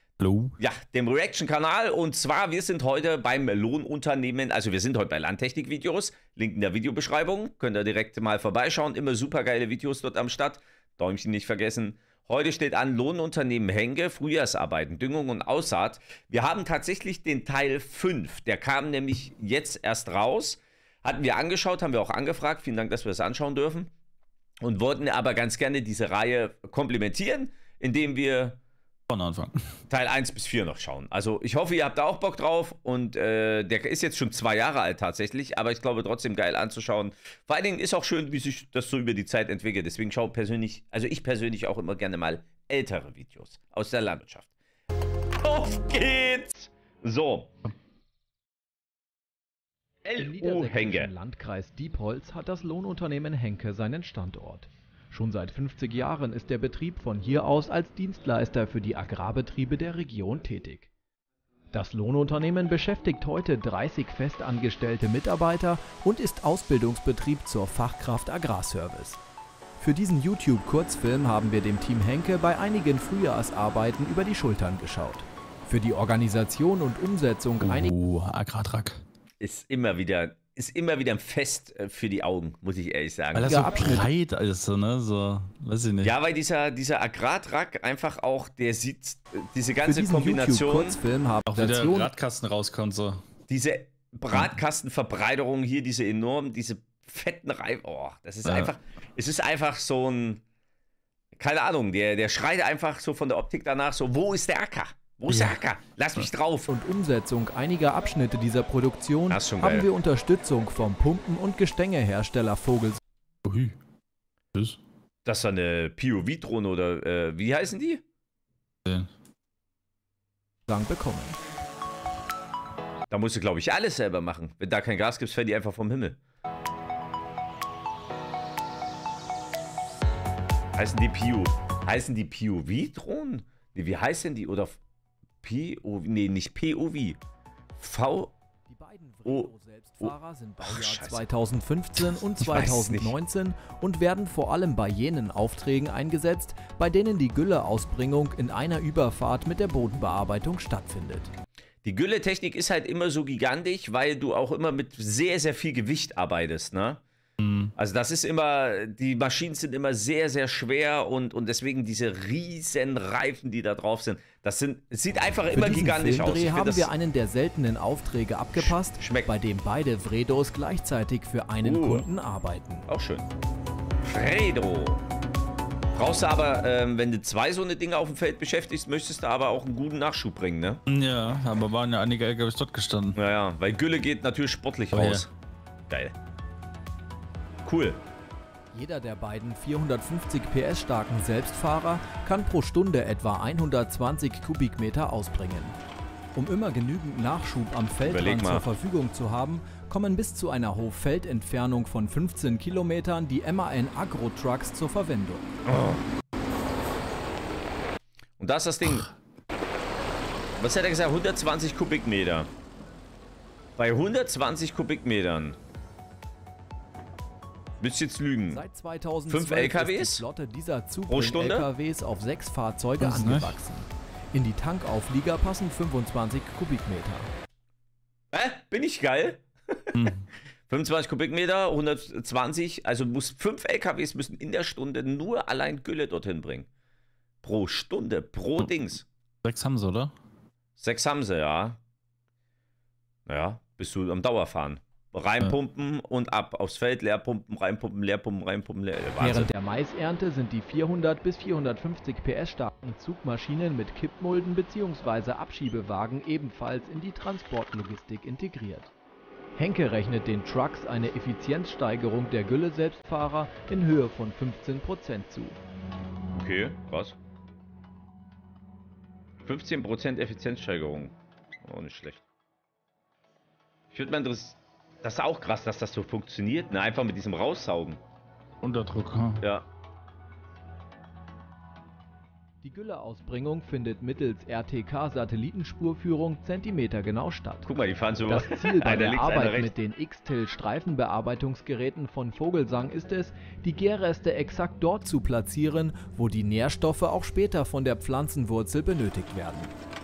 Hallo. Ja, dem Reaction-Kanal. Und zwar, wir sind heute beim Lohnunternehmen, also wir sind heute bei Landtechnik-Videos. Link in der Videobeschreibung. Könnt ihr direkt mal vorbeischauen. Immer super geile Videos dort am Start. Däumchen nicht vergessen. Heute steht an Lohnunternehmen Henke, Frühjahrsarbeiten, Düngung und Aussaat. Wir haben tatsächlich den Teil 5. Der kam nämlich jetzt erst raus. Hatten wir angeschaut, haben wir auch angefragt. Vielen Dank, dass wir das anschauen dürfen und wollten aber ganz gerne diese Reihe komplementieren, indem wir von Anfang. Teil 1 bis 4 noch schauen. Also ich hoffe, ihr habt da auch Bock drauf und äh, der ist jetzt schon zwei Jahre alt tatsächlich, aber ich glaube trotzdem geil anzuschauen. Vor allen Dingen ist auch schön, wie sich das so über die Zeit entwickelt. Deswegen schaue persönlich, also ich persönlich auch immer gerne mal ältere Videos aus der Landwirtschaft. Auf geht's! So. Im niedersächsischen Landkreis Diepholz hat das Lohnunternehmen Henke seinen Standort. Schon seit 50 Jahren ist der Betrieb von hier aus als Dienstleister für die Agrarbetriebe der Region tätig. Das Lohnunternehmen beschäftigt heute 30 festangestellte Mitarbeiter und ist Ausbildungsbetrieb zur Fachkraft Agrarservice. Für diesen YouTube-Kurzfilm haben wir dem Team Henke bei einigen Frühjahrsarbeiten über die Schultern geschaut. Für die Organisation und Umsetzung einiger Uh, Agrartrack. Ist immer wieder, ist immer wieder ein Fest äh, für die Augen, muss ich ehrlich sagen. Weil das so Abschnitt. breit ist, so, ne? So, weiß ich nicht. Ja, weil dieser, dieser Agrartrack einfach auch, der sieht äh, diese Für ganze diesen Kombination, YouTube-Kurzfilm haben auch wieder Radkasten rauskommt, so. diese Bratkastenverbreiterung hier, diese enormen, diese fetten Reifen, oh, das ist Ja. einfach, es ist einfach so ein, keine Ahnung, der, der schreit einfach so von der Optik danach so, wo ist der Acker? Ja. Acker? Lass mich drauf. und Umsetzung einiger Abschnitte dieser Produktion Das ist schon geil. haben wir Unterstützung vom Pumpen- und Gestängehersteller Vogelsang Ui. Tschüss. Das ist eine POV-Drohne oder äh, wie heißen die? bekommen. Da musst du, glaube ich, alles selber machen. Wenn da kein Gas gibt, fällt die einfach vom Himmel. Heißen die PO, heißen die POV-Drohnen? Nee, wie heißen die? Oder POV? Nee, nicht POV. V. Die beiden Oh. Vredo-Selbstfahrer sind Baujahr Scheiße. 2015 und Ich weiß es nicht. 2019 und werden vor allem bei jenen Aufträgen eingesetzt, bei denen die Gülleausbringung in einer Überfahrt mit der Bodenbearbeitung stattfindet. Die Gülletechnik ist halt immer so gigantisch, weil du auch immer mit sehr, sehr viel Gewicht arbeitest, ne? Mhm. Also das ist immer, die Maschinen sind immer sehr, sehr schwer und, und deswegen diese riesen Reifen, die da drauf sind, das sind, es sieht einfach Für immer diesen gigantisch aus. Filmdreh Ich find haben wir einen der seltenen Aufträge abgepasst, schmeckt. bei dem beide Vredos gleichzeitig für einen Uh. Kunden arbeiten. Auch schön. Fredo. Brauchst du aber, ähm, wenn du zwei so eine Dinge auf dem Feld beschäftigst, möchtest du aber auch einen guten Nachschub bringen, ne? Ja, aber waren ja einige LKWs dort gestanden. Naja, weil Gülle geht natürlich sportlich Oh, raus. Geil. Cool. Jeder der beiden 450 PS starken Selbstfahrer kann pro Stunde etwa 120 Kubikmeter ausbringen. Um immer genügend Nachschub am Feldrand zur Verfügung zu haben, kommen bis zu einer Hochfeldentfernung von 15 Kilometern die MAN Agro Trucks zur Verwendung. Und da ist das Ding. Was hat er gesagt? 120 Kubikmeter. Bei 120 Kubikmetern. Willst du jetzt lügen? Seit 2012 Fünf LKWs? Flotte dieser Pro Stunde? Zubring-LKWs auf sechs Fahrzeuge Das nicht. angewachsen. In die Tankauflieger passen 25 Kubikmeter. Hä? Bin ich geil? Hm. 25 Kubikmeter, 120, also muss fünf LKWs müssen in der Stunde nur allein Gülle dorthin bringen. Pro Stunde, pro Dings. Sechs haben sie, oder? Sechs haben sie, ja. Ja, bist du am Dauerfahren. Reinpumpen und ab. Aufs Feld, leerpumpen, reinpumpen, leerpumpen, reinpumpen, leer. Wahnsinn. Während der Maisernte sind die 400 bis 450 PS starken Zugmaschinen mit Kippmulden bzw. Abschiebewagen ebenfalls in die Transportlogistik integriert. Henke rechnet den Trucks eine Effizienzsteigerung der Gülle-Selbstfahrer in Höhe von 15% zu. Okay, krass. 15% Effizienzsteigerung. Auch nicht schlecht. Ich würde mal interessieren. Das ist auch krass, dass das so funktioniert, ne? Einfach mit diesem Raussaugen. Unterdruck, hm. Ja. Die Gülleausbringung findet mittels RTK-Satellitenspurführung zentimetergenau statt. Guck mal, die fahren so. Das Ziel bei der Arbeit mit den X-Till-Streifenbearbeitungsgeräten von Vogelsang ist es, die Gärreste exakt dort zu platzieren, wo die Nährstoffe auch später von der Pflanzenwurzel benötigt werden.